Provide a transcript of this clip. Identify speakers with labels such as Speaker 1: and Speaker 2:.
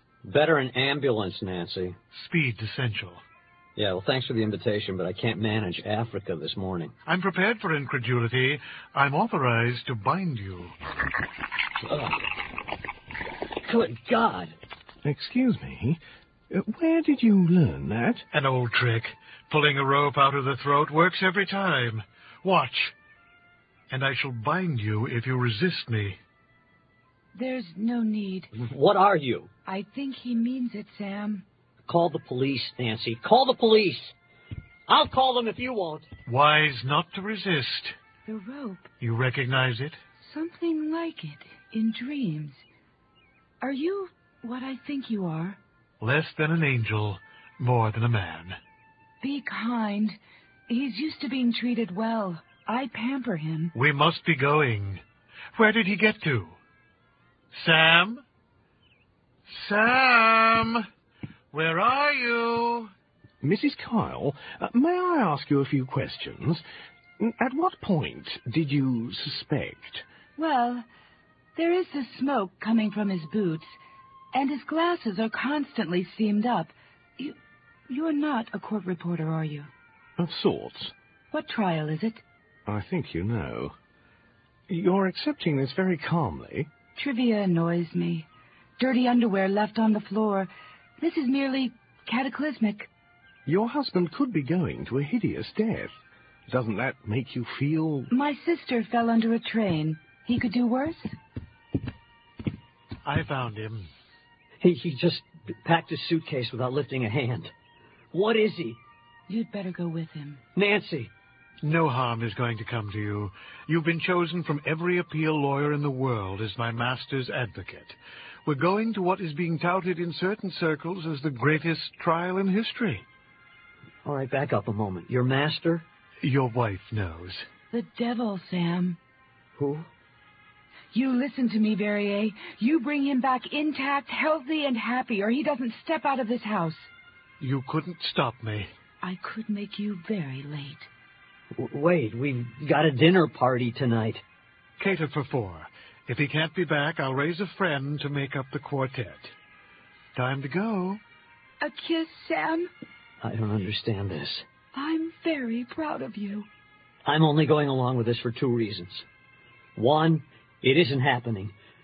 Speaker 1: Better an ambulance, Nancy.
Speaker 2: Speed's essential.
Speaker 1: Yeah, well, thanks for the invitation, but I can't manage Africa this morning.
Speaker 2: I'm prepared for incredulity. I'm authorized to bind you.
Speaker 1: Good God!
Speaker 3: Excuse me. Uh, Where did you learn that?
Speaker 2: An old trick. Pulling a rope out of the throat works every time. Watch. And I shall bind you if you resist me.
Speaker 4: There's no need.
Speaker 1: What are you?
Speaker 4: I think he means it, Sam.
Speaker 1: Call the police, Nancy. Call the police! I'll call them if you won't.
Speaker 2: Wise not to resist.
Speaker 4: The rope,
Speaker 2: You recognize it?
Speaker 4: something like it, in dreams. Are you what I think you are?
Speaker 2: Less than an angel, more than a man.
Speaker 4: Be kind. He's used to being treated well. I pamper him.
Speaker 2: We must be going. Where did he get to? Sam? Sam? Where are you?
Speaker 3: Mrs. Kyle, uh, may I Mm, ask you a few questions? At what point did you suspect
Speaker 4: Well, there is the smoke coming from his boots, and his glasses are constantly seamed up. You, you're not a court reporter, are you?
Speaker 3: Of sorts.
Speaker 4: What trial is it?
Speaker 3: I think you know. You're accepting this very calmly.
Speaker 4: Trivia annoys me. Dirty underwear left on the floor. This is merely cataclysmic.
Speaker 3: Your husband could be going to a hideous death. Doesn't that make you feel.
Speaker 4: My sister fell under a train. He could do worse?
Speaker 2: I found him.
Speaker 1: He, he just packed his suitcase without lifting a hand. What is he?
Speaker 4: You'd better go with him.
Speaker 1: Nancy,
Speaker 2: No harm is going to come to you. You've been chosen from every appeal lawyer in the world as my master's advocate. We're going to what is being touted in certain circles as the greatest trial in history.
Speaker 1: all right, back up a moment. Your master?
Speaker 2: Your wife knows.
Speaker 4: The devil, Sam.
Speaker 1: Who?
Speaker 4: You listen to me, Verrier. You bring him back intact, healthy, and happy, or he doesn't step out of this house.
Speaker 2: You couldn't stop me.
Speaker 4: I could make you very late.
Speaker 1: W- wait, we've got a dinner party tonight.
Speaker 2: Cater for four. If he can't be back, I'll raise a friend to make up the quartet. Time to go.
Speaker 4: A kiss, Sam?
Speaker 1: I don't understand this.
Speaker 4: I'm very proud of you.
Speaker 1: I'm only going along with this for two reasons. One, it isn't happening.